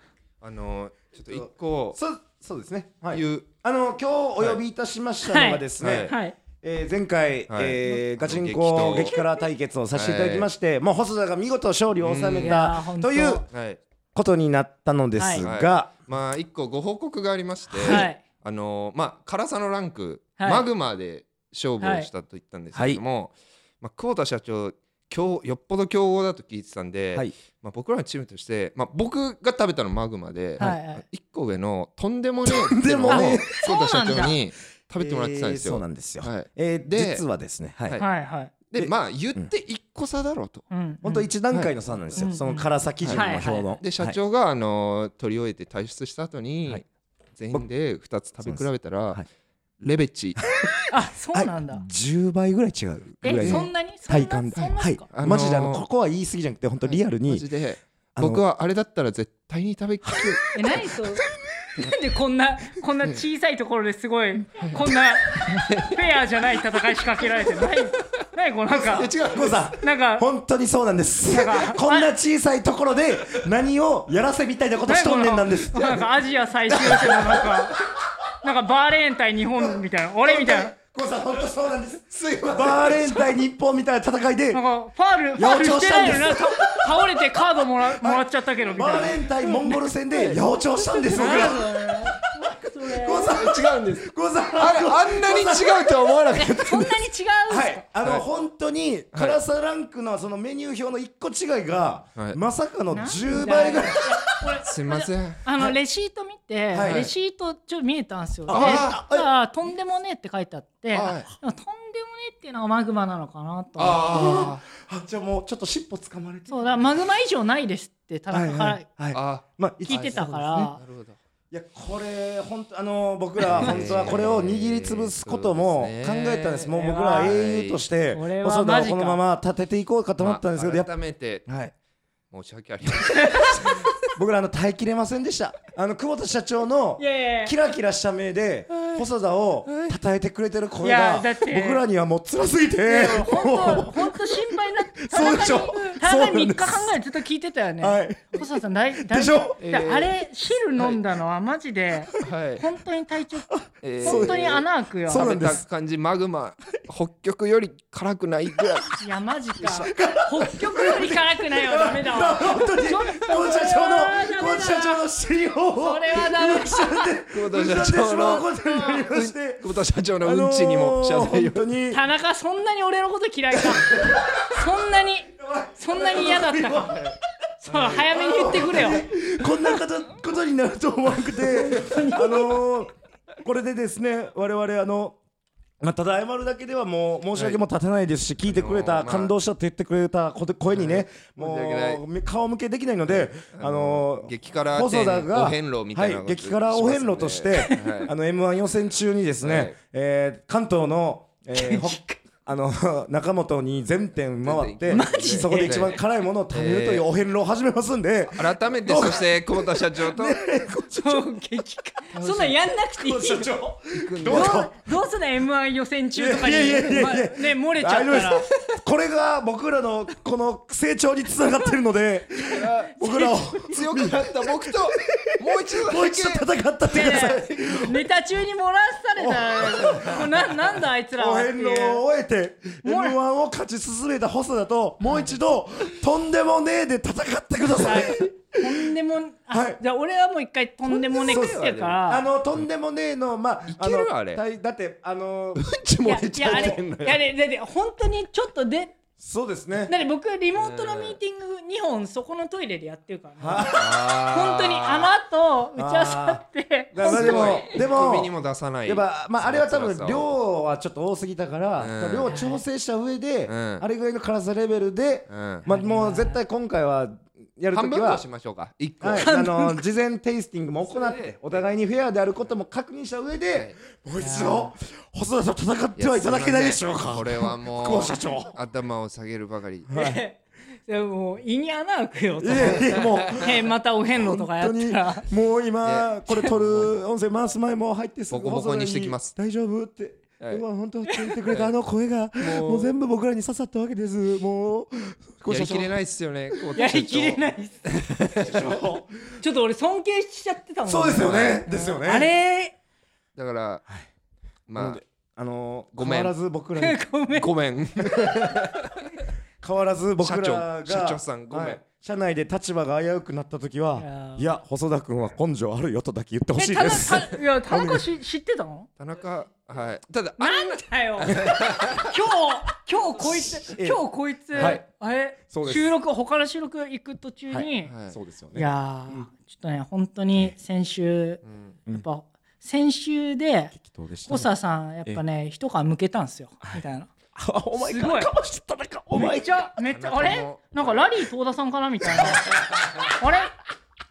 あのーちょっと一個そうそうですねはい言うあの今日お呼びいたしましたのがですはいはねいはいえー前回、はいえーガチン激コ闘激辛対決をさせていただきまして、もう細田が見事勝利を収いめたやー本当というはいことになったのですが、はまあ一個ご報告がありまして、はいあのーまあ辛さのランク、はいマグマで勝負をしたと言ったんですけども、まあ、久保田社長強よっぽど強豪だと聞いてたんで、はいまあ、僕らのチームとして、まあ、僕が食べたのマグマで、はいまあ一個上のとんでもねえっていうのをとんでもねえ 久保田社長に食べてもらってたんですえーそような。んですよ、はい、えーで実はですねはい、はいはいはいでまあ言って一個差だろうと。うん本当うん一段階の差なんですよ、うんその辛さ基準の表の、はいはで社長が、あのー取り終えて退出した後に、はい全員で2つ食べ比べたら、はいレベチあそうなんだ、 10倍ぐらい違うぐらえいそのんなにそんな体感でそんなはんすいか、あのーマジであのここは言い過ぎじゃなくて本当リアルマにジであの僕はあれだったら絶対に食べきれえ何そうなんでこんなこんな小さいところですごいこんなフェアじゃない戦い仕掛けられてない何こうなんかいや違うこうさんなんか本当にそうなんですかこんな小さいところで何をやらせみたいなことしとんねんなんですなんかアジア最終予選のなんかなんかバーレーン対日本みたいな俺みたいなこうさん本当そうなんですすいませんバーレン対日本みたいな戦いでなんかファールファールしてないのになた倒れてカードもらもらっちゃったけどみたバいーレン対モンゴル戦で八百長したんです僕らこうさん違うんですこうさんあれあんなに違うとは思わなか ったなそんなに違う、はい、あの、本当に辛さランクのそのメニュー表の一個違いが、はいまさかのなんだ10倍ぐらい。すいませんあのレシート見て、はいレシートちょっと見えたんですよ。であーあーとんでもねえって書いてあって、はいあとんでもねえっていうのがマグマなのかなと思って。ああじゃあもうちょっと尻尾掴まれて。そうだからマグマ以上ないですって田はい中かはらいはいー。あまあ、一聞いてたから、ーなるほどいやこれ本当あの僕 ら本当はこれを握りつぶすこともえー考そうですねえたんです。もう僕らは英雄としてこれは細田をマジこかのまま立てていこうかと思ったんですけど、やっぱ改めてはい。申し訳ありません僕らあの耐えきれませんでした。あの久保田社長のいやいやいやキラキラした目で細田を叩いてくれてる声いがやだって僕らにはもう辛すぎて本当本当心配なそうでしょそ田中うなんにです3日半ぐらいずっと聞いてたよね、はい細田さん大大でしょであれ汁飲んだのはマジではい本当に 体調えー本当に穴開くよそうな食んべでたす感じマグマ北極より辛くないぐらいいやマジか北極より辛くないはダメだわ 本当にちょっ久保田社長のダ久メ保だ田社長の尻尾をそれはダメだ久保踏んで田し社長まうのことになりまして久保田社長のうんちにも謝罪本を当に田中そんなに俺のこと嫌いかそんなにそんなに嫌だったかそう早めに言ってくれよこんなことことになると思わ なくてあのー、これでですね我々あのまあ、ただ謝るだけではもう申し訳も立たないですし、聞いてくれた、あのーまあ感動したって言ってくれたこ声にね、申し訳ないもう顔向けできないので、あのー激辛店お遍路みたいなはこい、と激辛お遍路として、しますねはいあの m 1予選中にですね、はいえー関東の、えーほあの 中本に全店回ってマジでそこで一番辛いものを食べるというお遍路を始めますんで、改めてそして久保田社長とそう激化そんなんやんなくていい社よ長どうどうすんの m 1予選中とかにいやいやいやいやまね漏れちゃった大丈夫でらすこれが僕らのこの成長につながってる ので僕らを強くなった僕ともう一度だけもう一度戦って ってください ネタ中に漏らされ たもうななんだあいつらおはって遍路いうを終えて m もう1を勝ち進めた細田ともう一度とんでもねえで戦ってくださいとんでもあ、はいじゃあ俺はもう一回とんでもね食ってるかあらのとんでもねえのまあいけるあれだってあのちいもやれいちゃやあってれんのいよやあれだって本当にちょっとでそうです ねだって僕リモートのミーティング2本そこのトイレでやってるからね本本当にあの後打ち合わせあってだからでもでも首にも出さないやっぱ、まあ、あれは多分辛さを量はちょっと多すぎたから、うん量を調整した上で、うんあれぐらいの辛さレベルで、うんまあ、もう絶対今回はやると半き分とはし。ましょうか一個はい、あの事前テイスティングも行っそれてでお互いにフェアであることも確認した上で、もう一度細田と戦ってはいただけないでしょうやすいませんかこれはもう久保社長頭を下げるばかりででもう胃に穴開くよといやいやもうえまたお遍路とかやっ本当にたらもうい今これ撮る音声回す前も入ってすぐボコボコにしてきます細田に大丈夫って、はい今本当って言ってくれたあの声がもうもう全部僕らに刺さったわけですもうやりきれいないっすよねこうやりきれないいっすちょっと俺尊敬しちゃ ってたもんそうですよねですよねあれだからまあのごめん変わらず僕 らにごめあんごめん変わらず僕らが社長社長さんごめんはい社内で立場が危うくなった時いやはーいや細田君は根性あるよとだけ言ってほしえい田です中いや田中し知ってたの田中はいただあなんだよ 今日今日こいつええ今日こいつ、はいあれそうです収録他の収録行く途中に、、はいはいそうですよ ねやー、ちょっとね本当に先週うんんやっぱ、先週で適当でしたね小沢さんやっぱね一皮むけたんですよみたいなあお前すかごいかましてただかおめ前っちゃめっちゃあ田中れもなんかラリー遠田さんかなみたいなあれ